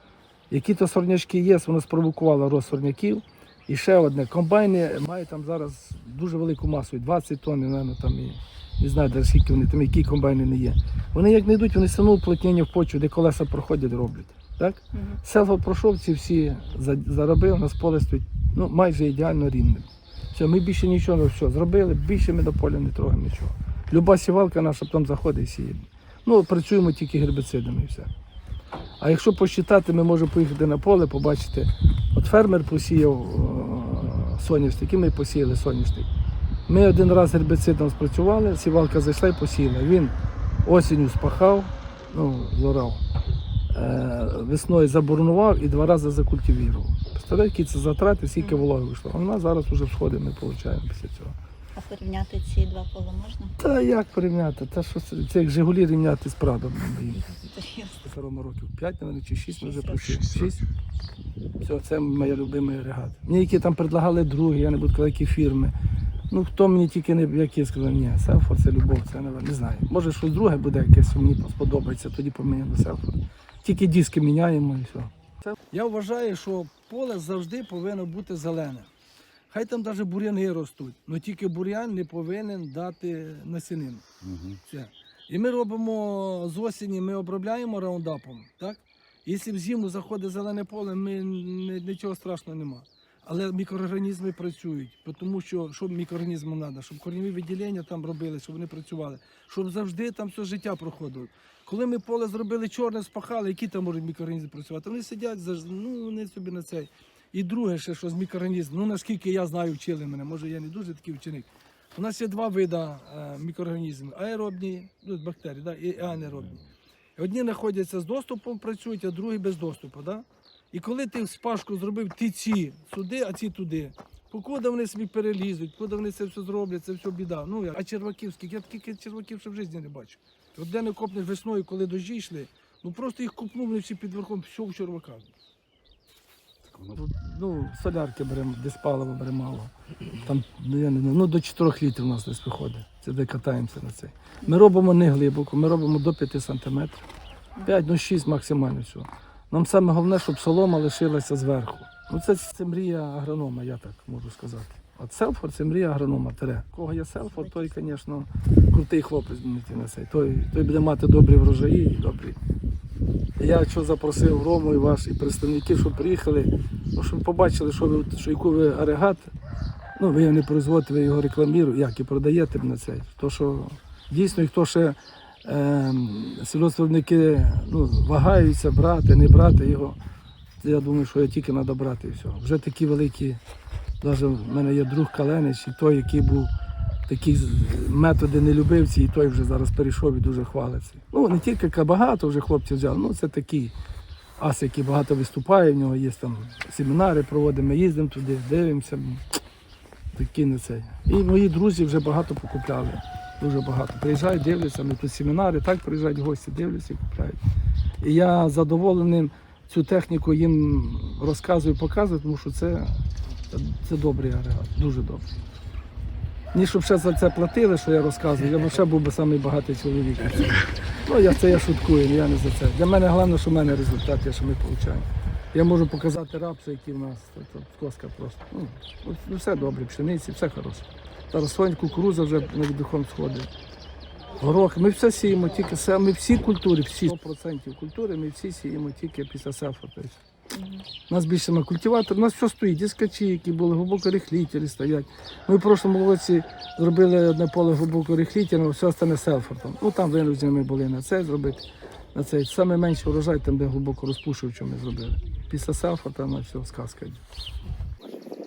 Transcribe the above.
Які то сорнячки є, воно спровокувало рост сорняків. І ще одне, комбайни мають там зараз дуже велику масу, 20 тонн, напевно, там і не знаю, де скільки вони там, які комбайни не є. Вони як не йдуть, вони все одно уплотнення в почву, де колеса проходять, роблять. Так? Мгм. Селфо пройшов, ці всі заробив, у нас поле стоїть ну, майже ідеально рівним. Все, ми більше нічого все, зробили, більше ми до поля не трогаємо нічого. Люба сівалка наша потім заходить і сіє. Ну, працюємо тільки гербіцидами і все. А якщо посчитати, ми можемо поїхати на поле, побачити, от фермер посіяв е, соняшник, і ми посіяли соняшник. Ми один раз гербіцидом спрацювали, сівалка зайшла і посіяла. Він осінню спахав, ну, зорав, е, весною забурнував і два рази закультивував. Представляєте, які це затрати, скільки вологи вийшло. А в нас зараз вже всходи ми отримуємо після цього. А порівняти ці два поля можна? Та як порівняти? Та що це, це як Жигулі рівняти з Прадом. Старому років 5, мабуть, чи 6 ми вже пройшли. років. 6. Все, це моя любима регата. Мені які там предлагали другі, я не буду казати, які фірми. Ну хто мені тільки не які сказав, ні, селфор це любов, це не, не знаю. Може щось друге буде якесь, мені сподобається, тоді поміняємо селфор. Тільки диски міняємо і все. Я вважаю, що поле завжди повинно бути зелене. Хай там навіть бур'яни ростуть, але тільки бур'ян не повинен дати насінину. Все. І ми робимо з осені, ми обробляємо раундапом, так? Якщо в зиму заходить зелене поле, ми ні- нічого страшного нема. Але мікроорганізми працюють, тому що що мікроорганізмам треба, щоб корневі відділення там робили, щоб вони працювали, щоб завжди там все життя проходило. Коли ми поле зробили чорне, спахали, які там можуть мікроорганізми працювати? Вони сидять ну вони собі на цей. І друге, ще що з мікроорганізмом, ну наскільки я знаю, вчили мене, може я не дуже такий вченик. У нас є два види е, мікроорганізмів: аеробні, ну, бактерії, да, і анаеробні. Одні знаходяться з доступом, працюють, а другі без доступу. Да? І коли ти спашку зробив, ти ці сюди, а ці туди. Покуди вони собі перелізуть, куди вони це все зроблять, це все біда. Ну, а черваків, скільки я таких черваків ще в житті не бачу. От де не копнеш весною, коли дощі йшли, ну просто їх купнув вони всі під верхом, все в черваках. Ну, солярки беремо, десь паливо беремо мало. Там, ну, я не знаю, ну, до 4 літрів у нас десь виходить. Це де катаємося на цей. Ми робимо не глибоко, ми робимо до 5 сантиметрів. 5, ну 6 максимально всього. Нам саме головне, щоб солома лишилася зверху. Ну це, це мрія агронома, я так можу сказати. От селфор це мрія агронома. Тере. Кого є селфор, той, звісно, крутий хлопець буде на цей. Той, той буде мати добрі врожаї і добрі. Я що запросив Рому і вас, і представників, щоб приїхали, ну, щоб побачили, що ви що яку ви агрегат. Ну, ви його не производите, ви його рекламуєте, як і продаєте на цей. То, що дійсно, хто ще ем, сільгоспвиробники ну, вагаються брати, не брати його. Я думаю, що його тільки треба брати і все. Вже такі великі, навіть в мене є друг Каленич, і той, який був такі методи не любив і той вже зараз перейшов і дуже хвалиться. Ну, не тільки багато вже хлопців взяв, ну це такі ас, які багато виступає, в нього є там семінари проводимо, ми їздимо туди, дивимося. Такі не це. І мої друзі вже багато покупляли. Дуже багато. Приїжджають, дивляться, ми тут семінари, так приїжджають гості, дивляться і купляють. І я задоволеним цю техніку їм розказую, показую, тому що це, це добрий агрегат, дуже добрий. Ні, щоб ще за це платили, що я розказую, я б ще був би самий чоловік. Ну, я це я шуткую, я не за це. Для мене головне, що в мене результат, є, що ми отримуємо. Я можу показати рапси, які в нас, це, коска просто. Ну, ну, все добре, пшениці, все хороше. Зараз сонь, кукуруза вже на віддихом сходить. Горох, ми все сіємо, тільки ми всі культури, всі 100% культури, ми всі сіємо тільки після селфа. У нас більше на культиватор, у нас все стоїть, дискачі, які були глибоко рихлітелі стоять. Ми в прошлому році зробили одне поле глибоко рихлітельне, все остане селфортом. Ну там винуждені ми були на це зробити. На цей саме менший урожай, там де глибоко розпушив, що ми зробили. Після селфорта на все сказка.